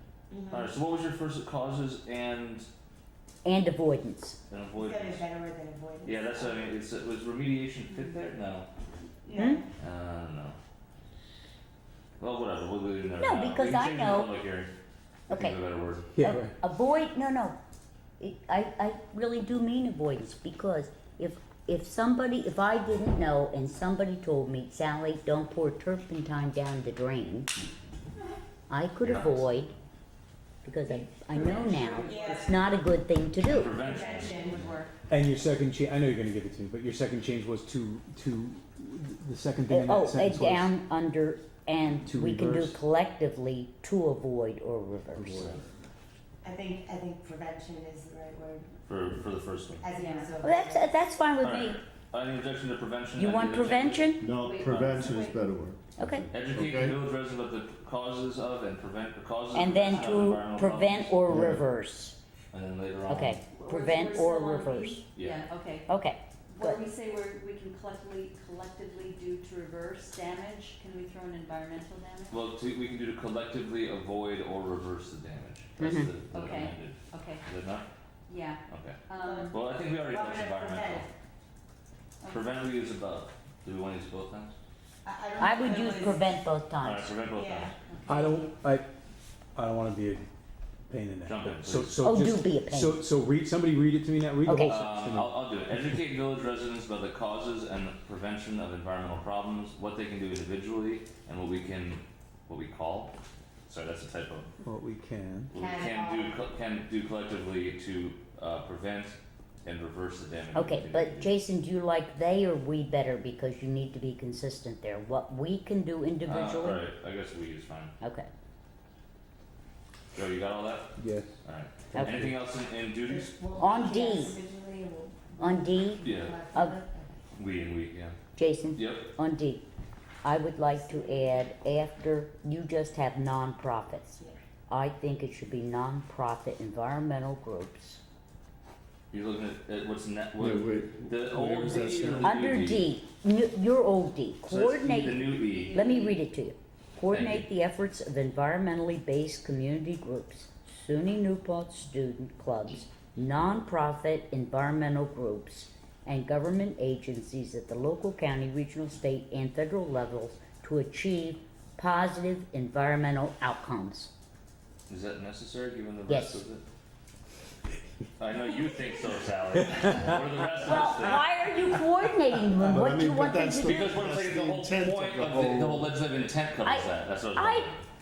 Alright, so what was your first causes and And avoidance. and It's gotta be a avoidance? better word than avoidance. Yeah, that's what I mean. It's, was remediation fit there? No. No. Hmm? Uh, I don't know. Well, whatever. We'll leave it there. No, now. because we can I change the know- Public hearing. Okay. Think of a better word. Yeah, A- right. Uh, Avoid, no, no. It- I, I really do mean avoidance because if, if somebody, if I didn't know and somebody told me, Sally, don't pour turpentine down the drain, I could Yeah. avoid, because I, I know now, it's Yeah. not a good thing to do. Prevention. Prevention would work. And your second change, I know you're gonna give it to me, but your second change was to, to, the second thing in Oh, uh, that sentence was. down, under, and To we can do reverse. collectively to avoid or reverse. Avoid. I think, I think prevention is the right word, For, for the first one. as opposed to Well, that's, avoidance. that's fine with Alright. me. Any objection to prevention? You Any want objection to- prevention? No, Wait, prevention is wait. better word. Okay. Educate Okay. the village residents of the causes of and prevent the causes of And then prevention of to environmental prevent problems. or Yeah. reverse. And then later on. Okay, We're- prevent we're or still on reverse. E? Yeah. Yeah, okay. Okay, Where Good. we say we're, we can collectively, collectively do to reverse damage, can we throw in environmental damage? Well, to, we can do to collectively avoid or reverse the damage. That's Mhm. the, the Okay. amended. Okay, Is that not? yeah, Okay. um, Well, I think we already Well, touched I'm gonna environmental. okay. Prevent we use above. Do we want to use both times? I, I don't. I would think use it was- prevent both times. Alright, prevent both Yeah. times. I don't, I, I don't wanna be a pain in the neck, Jump in, but so, please. so Oh, do just, be a pain. so, so read, somebody read it to me now, read the Okay. whole sentence to Um, me. I'll, I'll do it. Educate village residents about the causes and the prevention of environmental problems, what they can do individually, and what we can, what we call. Sorry, that's a typo. What we can, What we can do, co- can do collectively to uh, prevent and reverse the damage. Okay, we but do. Jason, do you like they or we better because you need to be consistent there? What we can do Uh, individually? alright, I guess we is fine. Okay, Joe, you got all that? yes, Alright. Okay. Anything else in, in duties? We'll- On D. yes, individually and we'll- on D, Yeah, Of- we and we, yeah. Jason, Yep. on D, I would like to add after, you just have nonprofits. Yeah. I think it should be nonprofit environmental groups. You're looking at, at what's net. Yeah, What, wait. the where old was that D or the new sentence? E? Under D, n- your old D, So that's coordinate. The new E. Let me read it to you. Coordinate the efforts of environmentally based community groups, SUNY Newport student clubs, nonprofit environmental groups, and government agencies at the local, county, regional, state, and federal levels to achieve positive environmental outcomes. Is that necessary given the Yes. rest of it? I know you think so, Sally. what do the rest Well, of us why are you coordinating them? But What I do you mean, want but them that's to think? Because do? what I'm saying, That's the the intent whole of point the of the, the whole- whole legislative intent covers I- that. That's what I was